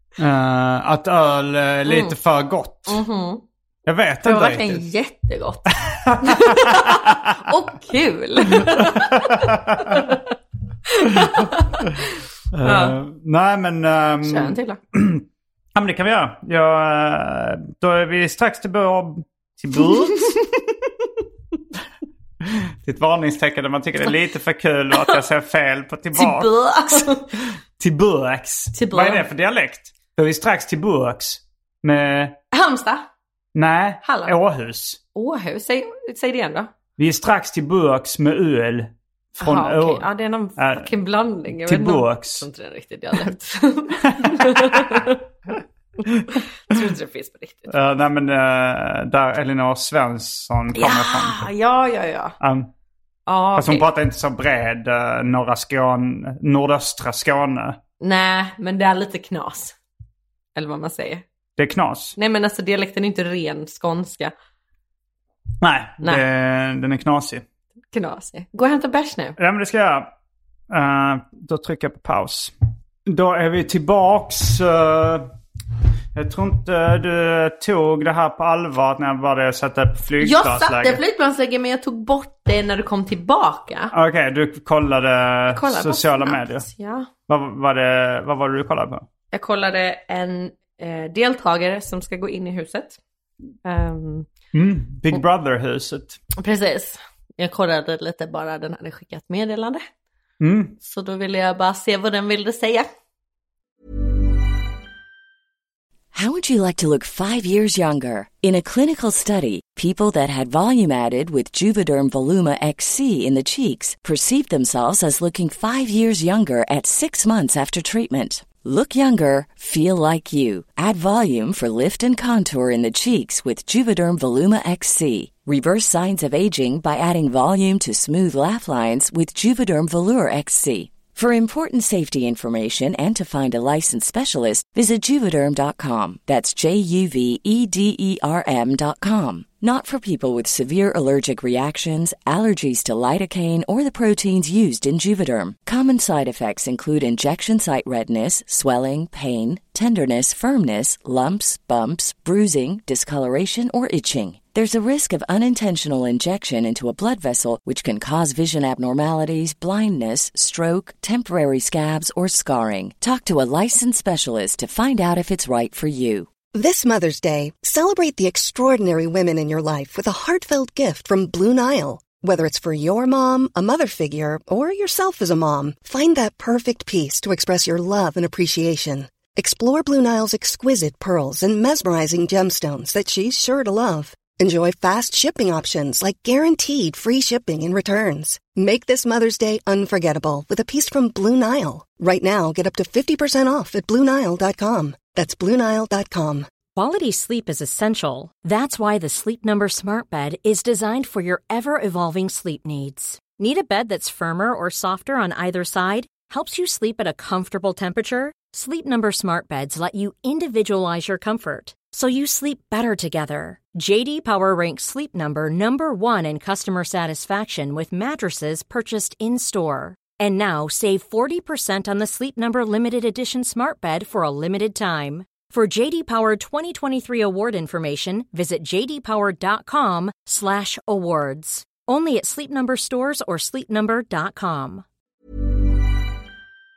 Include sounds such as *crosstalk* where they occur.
Eh, att öl är lite Mm. för gott. Jag vet Det var inte verkligen riktigt. *laughs* jättegott. och kul. Mm. Eh, nej men... ehm, Kör en till då. Ja men det kan vi göra. Jag, eh, då är vi strax till bör... Till *laughs* bör... Det är ett varningstecken där man tycker det är lite för kul och att jag säger fel på tillbaka. Tillbaks. Till burks. Till Vad är burks. det för dialekt? Då är vi strax till burks. Med... *laughs* Halmstad. Nej, Halland. Åhus. Åhus. Säg, säg det igen då. Vi är strax till burks med öl. Från Jaha, okej. Å... Ja, det är någon Är- fucking blandning. Jag till vet inte om- Boax. Jag tror inte det är en riktig dialekt. *laughs* jag tror inte det finns på riktigt. Eh, nej men eh, där Elinor Svensson kommer ifrån. ja, ja, ja. Um, ja Fast hon okej. pratar inte så bred eh, norra Skåne, nordöstra Skåne. Nej, men det är lite knas. Eller vad man säger. Det är knas. Nej men alltså dialekten är inte ren skånska. Nej, Nej. Det, den är knasig. Knasig. Gå och hämta bärs nu. Ja men det ska jag göra. Eh, Då trycker jag på paus. Då är vi tillbaks. eh, Jag tror inte du tog det här på allvar när jag bara satte på Jag satte flygplansläge. flygplansläge men jag tog bort det när du kom tillbaka. Okej, du kollade Kolla, vad sociala snabbt. medier. Ja. Vad var, det, vad var det du kollade på? Jag kollade en eh, deltagare som ska gå in i huset. Ehm, Big Brother-huset. Precis. Jag kollade lite bara, den hade skickat meddelande. Mm. *laughs* Så då ville jag bara se vad den ville säga. How would you like to look five years younger? In a clinical study, people that had volume added with Juvederm Voluma XC in the cheeks perceived themselves as looking five years younger at six months after treatment. Look younger, feel like you. Add volume for lift and contour in the cheeks with Juvederm Voluma XC. Reverse signs of aging by adding volume to smooth laugh lines with Juvederm Volure XC. For important safety information and to find a licensed specialist, visit juvederm.com. That's J U V E D E R M.com. Not for people with severe allergic reactions, allergies to lidocaine, or the proteins used in Juvederm. Common side effects include injection site redness, swelling, pain, tenderness, firmness, lumps, bumps, bruising, discoloration, or itching. There's a risk of unintentional injection into a blood vessel, which can cause vision abnormalities, blindness, stroke, temporary scabs, or scarring. Talk to a licensed specialist to find out if it's right for you. This Mother's Day, celebrate the extraordinary women in your life with a heartfelt gift from Blue Nile. Whether it's for your mom, a mother figure, or yourself as a mom, find that perfect piece to express your love and appreciation. Explore Blue Nile's exquisite pearls and mesmerizing gemstones that she's sure to love. Enjoy fast shipping options like guaranteed free shipping and returns. Make this Mother's Day unforgettable with a piece from Blue Nile. Right now, get up to 50% off at BlueNile.com. That's BlueNile.com. Quality sleep is essential. That's why the Sleep Number Smart Bed is designed for your ever evolving sleep needs. Need a bed that's firmer or softer on either side? Helps you sleep at a comfortable temperature? Sleep Number Smart Beds let you individualize your comfort so you sleep better together. JD Power ranks Sleep Number number 1 in customer satisfaction with mattresses purchased in-store. And now save 40% on the Sleep Number limited edition smart bed for a limited time. For JD Power 2023 award information, visit jdpower.com/awards. Only at Sleep Number stores or sleepnumber.com.